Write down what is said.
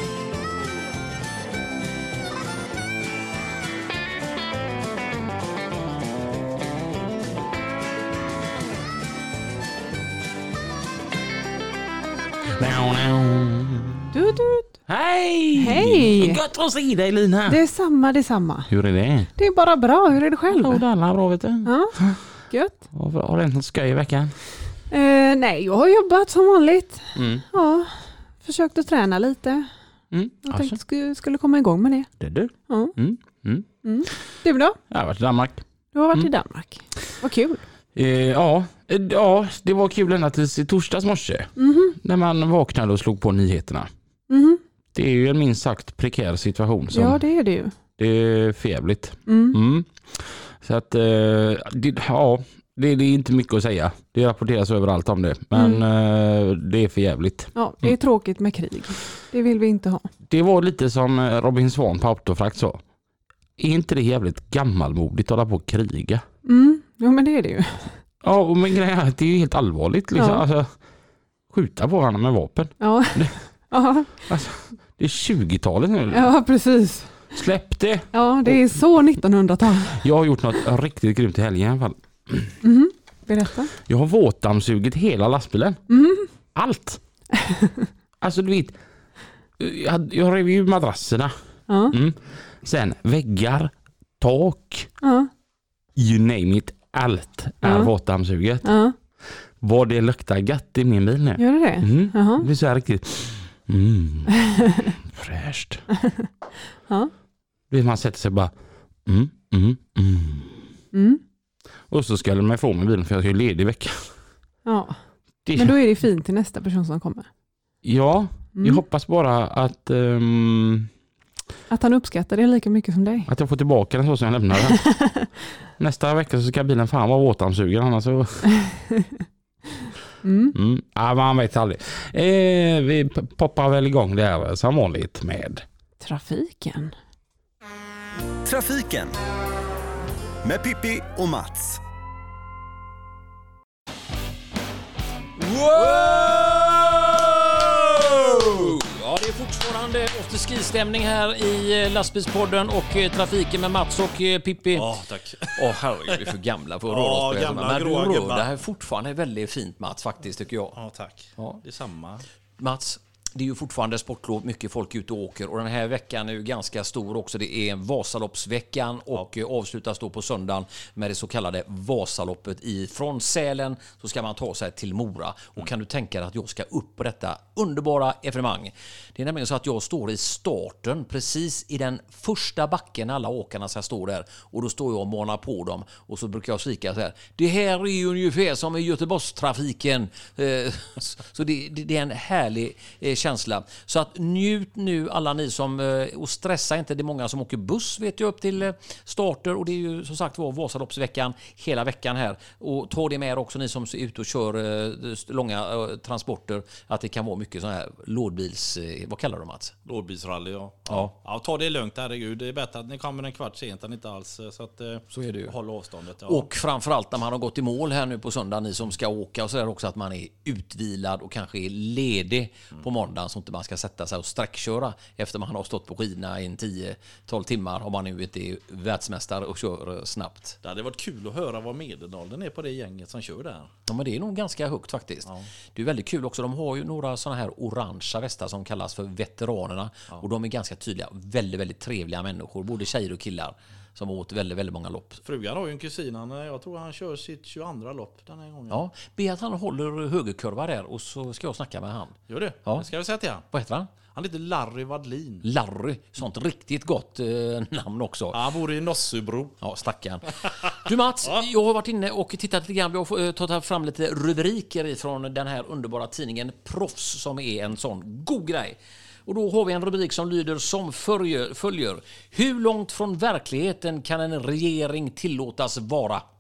du, du. Hej! Hej! Gött att se dig Lina! Det är samma, det är samma. Hur är det? Det är bara bra, hur är det själv? Jo, det är alla bra vet du. Ja, gött. Har har det hänt något skoj i veckan? Eh, nej, jag har jobbat som vanligt. Mm. Ja, försökt att träna lite. Mm. Jag Alltså, tänkte sku- skulle komma igång med det. det är du. Ja. Mm. Mm. Du då? Jag har varit i Danmark. Du har varit Mm. i Danmark. Vad kul. Eh, ja. Eh, ja, det var kul ända tills i torsdags morse. Mhm, När man vaknade och slog på nyheterna. mhm. Det är ju en minst sagt prekär situation. Som Ja, det... det är det ju. är förjävligt. Mm. Mm. Så att, eh, det, ja, det, det är inte mycket att säga. Det rapporteras överallt om det, men Mm. eh, det är för jävligt. Ja, det är tråkigt med krig. Det vill vi inte ha. Det var lite som eh, Robin Svan på Autofrakt sa. Är inte det jävligt gammalmodigt att hålla på och kriga? Mm. Jo, men det är det ju. Ja, och men grejen är att det är ju helt allvarligt. Liksom. Ja. Alltså, skjuta på varandra med vapen. Ja, ja, Det är 20-talet nu. ja precis. Släpp det! Ja, det är så 1900-tal. Jag har gjort något riktigt grymt i helgen i alla fall. Mhm. Berätta. Jag har våtdammsugit hela lastbilen. Mm. Allt! Alltså du vet, jag, hade- jag rev ju madrasserna. Ja, Mm. Sen väggar, tak, ja, you name it. Allt är Ja. våtdammsuget. ja. Vad det luktar gött i min bil nu. Gör det det? Mm. Det Jaha. blir så här riktigt mm. fräscht. Ja. Du vet, Man sätter sig bara mm, mm, mm. Mm. Och så ska de ifrån mig bilen för jag ska ju ledig i veckan. Ja. Det, Men då är det fint till nästa person som kommer. Ja, Mm. jag hoppas bara att, ehm, Att han uppskattar det lika mycket som dig. att jag får tillbaka den så som jag lämnade den. Nästa vecka så ska bilen fan vara våtdammsugen annars så... Mm. Mm. Ja, man vet aldrig. Eh, vi p- poppar väl igång där som vanligt med Trafiken. Trafiken med Pippi och Mats. Wow! Ja, det är fortfarande afterski-stämning här i eh, lastbilspodden och eh, trafiken med Mats och eh, Pippi. Ja, tack. Åh herregud, vi är för gamla för att Ja, röra oss på gamla hästarna. Men du gråa rör gubbar. det här är fortfarande väldigt fint Mats faktiskt tycker jag. Ja, tack. Ja. Detsamma. Mats, det är ju fortfarande sportlov, mycket folk ute och åker och den här veckan är ju ganska stor också. Det är Vasaloppsveckan och eh, avslutas då på söndagen med det så kallade Vasaloppet. Ifrån Sälen så ska man ta sig till Mora Mm. och kan du tänka dig att jag ska upp på detta underbara evenemang? Det är nämligen så att jag står i starten precis i den första backen alla åkarna ska stå där och då står jag och manar på dem och så brukar jag skrika så här. Det här är ju ungefär som i Göteborgstrafiken. Eh, Så det, det det är en härlig eh, känsla. Så att njut nu alla ni som, eh, och stressa inte, det är många som åker buss vet jag upp till eh, starter och det är ju som sagt var Vasaloppsveckan hela veckan här. Och ta det med er också ni som är ute och kör eh, st- långa eh, transporter att det kan vara mycket sådana här lådbils, eh, vad kallar du det, Mats? Lådbilsrally, ja. Ja. ja. Ta det lugnt, herregud. Det är bättre att ni kommer en kvart sent än inte alls. Så, att, eh, Så är det ju. Håll avståndet. Ja. Och framförallt när man har gått i mål här nu på söndag, ni som ska åka och sådär också, att man är utvilad och kanske är ledig på måndagen så inte man ska sätta sig och sträckköra efter man har stått på skidorna i en 10-12 timmar om man nu inte är världsmästare och kör eh, snabbt. Det hade varit kul att höra vad medelåldern är på det gänget som kör där. Ja, men det är nog ganska högt faktiskt. Det är väldigt kul också. De har ju några sådana här orangea västar som kallas för veteranerna och de är ganska tydliga. Väldigt, väldigt trevliga människor, både tjejer och killar som har åkt väldigt, väldigt många lopp. Frugan har ju en kusin, han, eh, jag tror han kör sitt 22 lopp den här gången. Ja, be att han håller högerkurva där och så ska jag snacka med han. Gör du? Ja. Det ska vi säga till han. Vad heter han? Han heter Larry Wadlin. Larry. Sånt riktigt gott eh, namn också. Ja, han bor i Nossebro. Ja, stackarn. Du Mats, jag har varit inne och tittat lite grann. Vi har eh, tagit fram lite rubriker ifrån den här underbara tidningen Proffs som är en sån god grej. Och då har vi en rubrik som lyder som följer. följer. Hur långt från verkligheten kan en regering tillåtas vara?